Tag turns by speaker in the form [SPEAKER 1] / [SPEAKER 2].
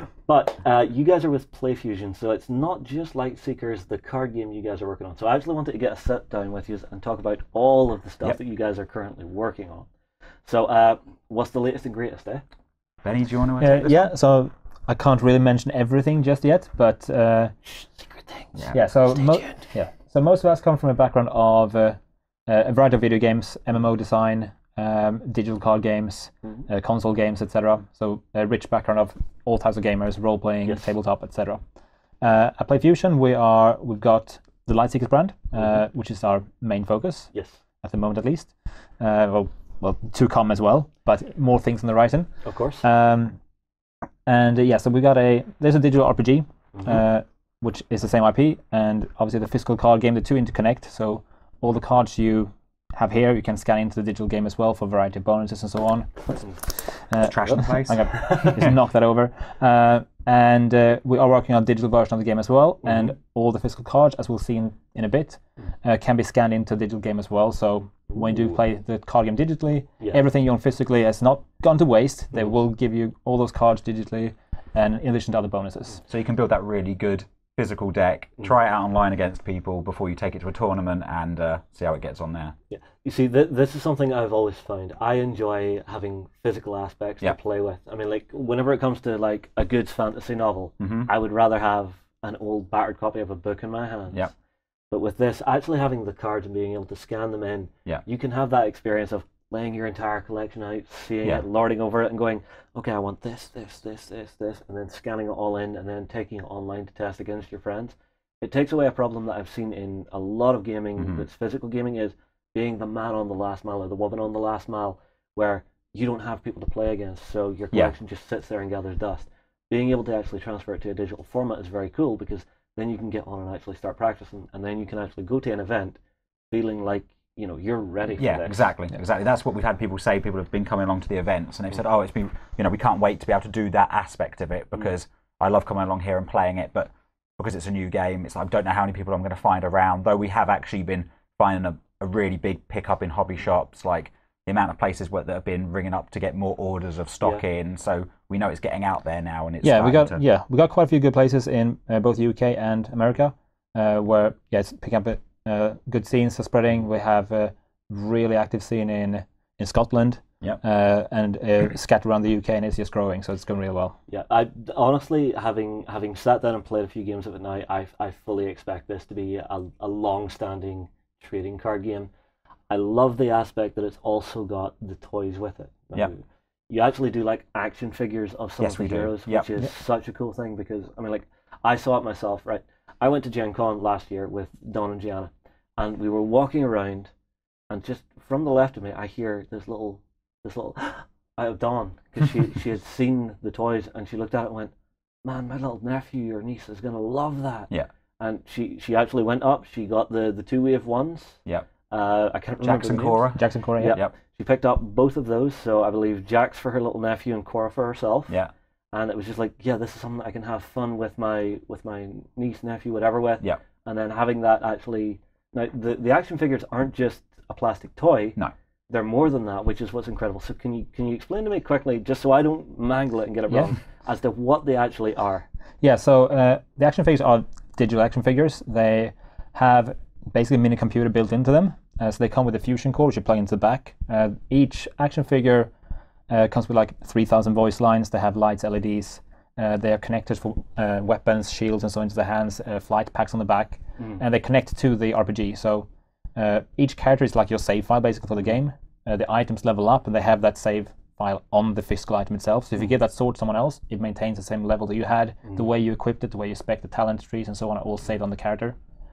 [SPEAKER 1] but uh, you guys are with PlayFusion, so it's not just Lightseekers, the card game you guys are working on. So I actually wanted to get a sit down with you and talk about all of the stuff yep. that you guys are currently working on. So, uh, what's the latest and greatest, eh?
[SPEAKER 2] Benny, do you want to?
[SPEAKER 3] Uh, yeah. One? So I can't really mention everything just yet, but
[SPEAKER 1] uh, secret things.
[SPEAKER 3] Yeah. yeah so mo- yeah. So most of us come from a background of uh, a variety of video games, MMO design, um, digital card games, mm-hmm. uh, console games, etc. So a rich background of all types of gamers, role playing, yes. tabletop, etc. Uh, at PlayFusion, we are we've got the Lightseekers brand, uh, mm-hmm. which is our main focus.
[SPEAKER 1] Yes.
[SPEAKER 3] At the moment, at least. Uh, well, well, to come as well, but more things on the horizon.
[SPEAKER 1] Of course.
[SPEAKER 3] Um, and uh, yeah, so we got a there's a digital RPG, mm-hmm. Uh, which is the same IP, and obviously the physical card game. The two interconnect, so all the cards you have here. You can scan into the digital game as well for a variety of bonuses and so on.
[SPEAKER 2] Uh, trash in the place.
[SPEAKER 3] I'm gonna just knock that over. Uh, and uh, we are working on a digital version of the game as well. Mm-hmm. And all the physical cards, as we'll see in, in a bit, uh, can be scanned into the digital game as well. So when you do play the card game digitally, yeah. everything you own physically has not gone to waste. They mm-hmm. will give you all those cards digitally, and in addition to other bonuses.
[SPEAKER 2] So you can build that really good physical deck, mm. try it out online against people before you take it to a tournament and uh, see how it gets on there.
[SPEAKER 1] Yeah, you see, th- this is something I've always found. I enjoy having physical aspects yep. to play with. I mean, like whenever it comes to like a good fantasy novel,
[SPEAKER 2] mm-hmm.
[SPEAKER 1] I would rather have an old battered copy of a book in my hands.
[SPEAKER 2] Yep.
[SPEAKER 1] But with this, actually having the cards and being able to scan them in,
[SPEAKER 2] yeah.
[SPEAKER 1] you can have that experience of laying your entire collection out, seeing yeah. it, lording over it, and going, okay, I want this, this, this, this, this, and then scanning it all in, and then taking it online to test against your friends. It takes away a problem that I've seen in a lot of gaming mm-hmm. that's physical gaming is being the man on the last mile or the woman on the last mile, where you don't have people to play against, so your collection yeah. just sits there and gathers dust. Being able to actually transfer it to a digital format is very cool because then you can get on and actually start practicing, and then you can actually go to an event feeling like you know you're ready
[SPEAKER 2] yeah
[SPEAKER 1] this.
[SPEAKER 2] exactly exactly that's what we've had people say people have been coming along to the events and they've said oh it's been you know we can't wait to be able to do that aspect of it because mm. i love coming along here and playing it but because it's a new game it's like, i don't know how many people i'm going to find around though we have actually been finding a, a really big pickup in hobby shops like the amount of places where, that have been ringing up to get more orders of stock yeah. in so we know it's getting out there now and it's
[SPEAKER 3] yeah we got
[SPEAKER 2] to...
[SPEAKER 3] yeah we got quite a few good places in uh, both the uk and america uh, where yeah it's picking up uh, good scenes are spreading. We have a really active scene in in Scotland.
[SPEAKER 2] Yeah.
[SPEAKER 3] Uh, and uh, scattered around the UK, and it's just growing, so it's going really well.
[SPEAKER 1] Yeah, I honestly, having having sat down and played a few games of it now, I I fully expect this to be a, a long-standing trading card game. I love the aspect that it's also got the toys with it.
[SPEAKER 2] Yeah.
[SPEAKER 1] You actually do like action figures of some
[SPEAKER 2] yes,
[SPEAKER 1] of the heroes, which is yep. such a cool thing because I mean, like I saw it myself. Right, I went to Gen Con last year with Don and Gianna, and we were walking around, and just from the left of me, I hear this little, this little out of Dawn because she she had seen the toys and she looked at it and went, "Man, my little nephew or niece is gonna love that."
[SPEAKER 2] Yeah.
[SPEAKER 1] And she she actually went up. She got the the two wave ones.
[SPEAKER 2] Yeah.
[SPEAKER 1] Uh, I can't remember.
[SPEAKER 2] Jax and Cora.
[SPEAKER 3] Jax and Cora.
[SPEAKER 1] Yeah.
[SPEAKER 3] Yep.
[SPEAKER 2] yep.
[SPEAKER 1] She picked up both of those, so I believe Jax for her little nephew and Cora for herself.
[SPEAKER 2] Yeah
[SPEAKER 1] and it was just like, yeah, this is something I can have fun with my with my niece, nephew, whatever with.
[SPEAKER 2] Yeah.
[SPEAKER 1] And then having that actually now the the action figures aren't just a plastic toy.
[SPEAKER 2] No.
[SPEAKER 1] They're more than that, which is what's incredible. So can you can you explain to me quickly, just so I don't mangle it and get it
[SPEAKER 3] yeah.
[SPEAKER 1] wrong, as to what they actually are?
[SPEAKER 3] Yeah. So uh, the action figures are digital action figures. They have basically a mini computer built into them. Uh, so they come with a fusion core, which you plug into the back. Uh, each action figure uh, comes with like 3,000 voice lines. They have lights, LEDs. Uh, they are connected for uh, weapons, shields, and so on into the hands. Uh, flight packs on the back,
[SPEAKER 1] mm.
[SPEAKER 3] and they connect to the RPG. So uh, each character is like your save file basically for the game. uh, the items level up and they have that save file on the physical item itself. So if you give that sword to someone else, it maintains the same level that you had. The way you equipped it, the way you spec the talent trees and so on, are all saved on the character.